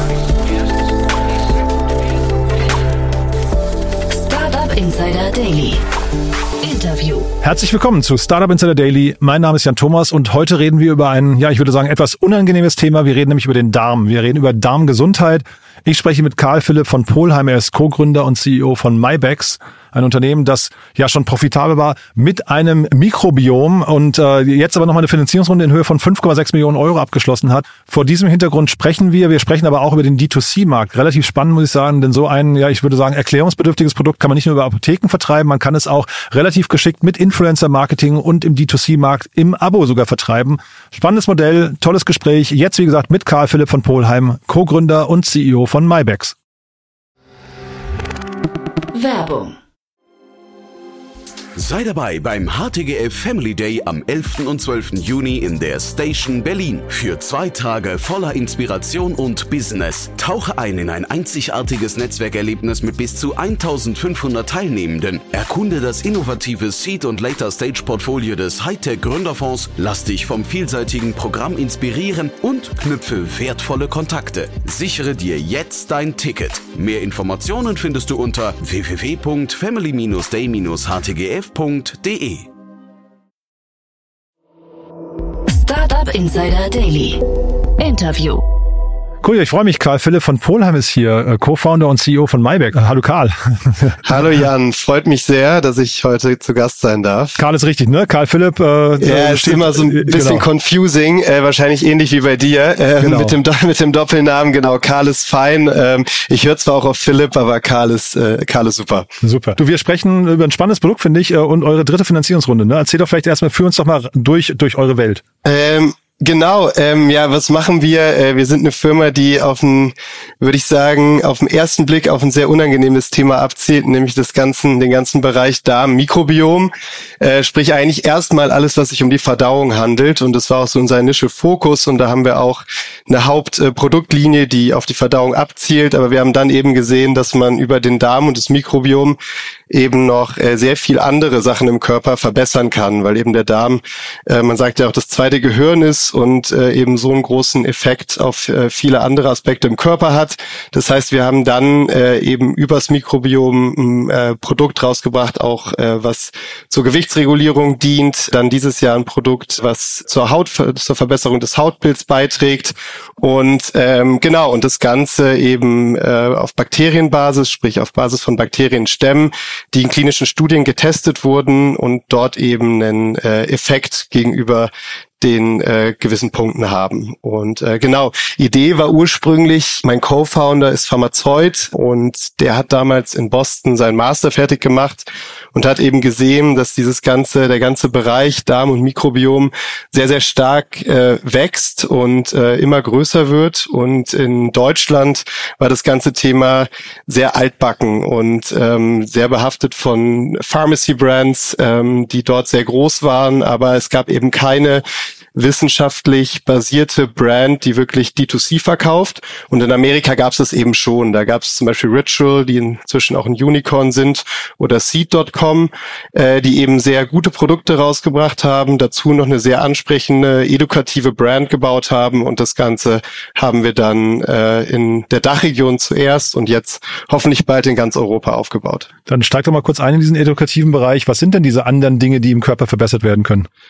Startup Insider Daily. Interview. Herzlich willkommen zu Startup Insider Daily. Mein Name ist Jan Thomas und heute reden wir über ein, ja, ich würde sagen, etwas unangenehmes Thema. Wir reden nämlich über den Darm. Wir reden über Darmgesundheit. Ich spreche mit Karl Philipp von Polheim. Er ist Co-Gründer und CEO von MyBags, ein Unternehmen, das ja schon profitabel war mit einem Mikrobiom und äh, jetzt aber nochmal eine Finanzierungsrunde in Höhe von 5,6 Millionen Euro abgeschlossen hat. Vor diesem Hintergrund sprechen wir. Wir sprechen aber auch über den D2C-Markt. Relativ spannend, muss ich sagen, denn so ein, ja, ich würde sagen, erklärungsbedürftiges Produkt kann man nicht nur über Apotheken vertreiben, man kann es auch relativ geschickt mit Influencer-Marketing und im D2C-Markt im Abo sogar vertreiben. Spannendes Modell, tolles Gespräch. Jetzt, wie gesagt, mit Karl Philipp von Polheim, Co-Gründer und CEO von MyBags. Werbung. Sei dabei beim HTGF Family Day am 11. und 12. Juni in der Station Berlin. Für zwei Tage voller Inspiration und Business. Tauche ein in ein einzigartiges Netzwerkerlebnis mit bis zu 1500 Teilnehmenden. Erkunde das innovative Seed- und Later-Stage-Portfolio des Hightech Gründerfonds. Lass dich vom vielseitigen Programm inspirieren und knüpfe wertvolle Kontakte. Sichere dir jetzt dein Ticket. Mehr Informationen findest du unter www.family-day-htgf startup.de. Startup Insider Daily. Interview. Cool, ich freue mich. Karl Philipp von Polheim ist hier, äh, Co-Founder und CEO von MyBag. Hallo Karl. Hallo Jan, freut mich sehr, dass ich heute zu Gast sein darf. Karl ist richtig, ne? Karl Philipp. Äh, ja, ist immer so ein bisschen genau. confusing, äh, wahrscheinlich ähnlich wie bei dir äh, genau. mit dem mit dem Doppelnamen. Genau, Karl ist fein. Ähm, ich höre zwar auch auf Philipp, aber Karl ist äh, Karl ist super. Super. Du, wir sprechen über ein spannendes Produkt, finde ich, äh, und eure dritte Finanzierungsrunde. Ne? Erzähl doch vielleicht erstmal, führ uns doch mal durch durch eure Welt. Ähm, Genau, ähm, ja, was machen wir? Äh, wir sind eine Firma, die auf ein, würde ich sagen, auf den ersten Blick auf ein sehr unangenehmes Thema abzielt, nämlich das ganzen, den ganzen Bereich Darm, Mikrobiom, äh, sprich eigentlich erstmal alles, was sich um die Verdauung handelt. Und das war auch so unser initial Fokus. Und da haben wir auch eine Hauptproduktlinie, äh, die auf die Verdauung abzielt. Aber wir haben dann eben gesehen, dass man über den Darm und das Mikrobiom eben noch äh, sehr viel andere Sachen im Körper verbessern kann, weil eben der Darm, äh, man sagt ja auch, das zweite Gehirn ist und äh, eben so einen großen Effekt auf äh, viele andere Aspekte im Körper hat. Das heißt, wir haben dann äh, eben übers Mikrobiom ein äh, Produkt rausgebracht, auch äh, was zur Gewichtsregulierung dient. Dann dieses Jahr ein Produkt, was zur Haut, zur Verbesserung des Hautbilds beiträgt. Und ähm, genau, und das Ganze eben äh, auf Bakterienbasis, sprich auf Basis von Bakterienstämmen, die in klinischen Studien getestet wurden und dort eben einen äh, Effekt gegenüber den äh, gewissen Punkten haben. Und äh, genau, Idee war ursprünglich, mein Co-Founder ist Pharmazeut und der hat damals in Boston seinen Master fertig gemacht und hat eben gesehen, dass dieses ganze, der ganze Bereich Darm und Mikrobiom sehr, sehr stark äh, wächst und äh, immer größer wird. Und in Deutschland war das ganze Thema sehr altbacken und ähm, sehr behaftet von Pharmacy Brands, ähm, die dort sehr groß waren, aber es gab eben keine wissenschaftlich basierte Brand, die wirklich D2C verkauft. Und in Amerika gab es das eben schon. Da gab es zum Beispiel Ritual, die inzwischen auch ein Unicorn sind, oder Seed.com, äh, die eben sehr gute Produkte rausgebracht haben, dazu noch eine sehr ansprechende, edukative Brand gebaut haben. Und das Ganze haben wir dann äh, in der Dachregion zuerst und jetzt hoffentlich bald in ganz Europa aufgebaut. Dann steig doch mal kurz ein in diesen edukativen Bereich. Was sind denn diese anderen Dinge, die im Körper verbessert werden können?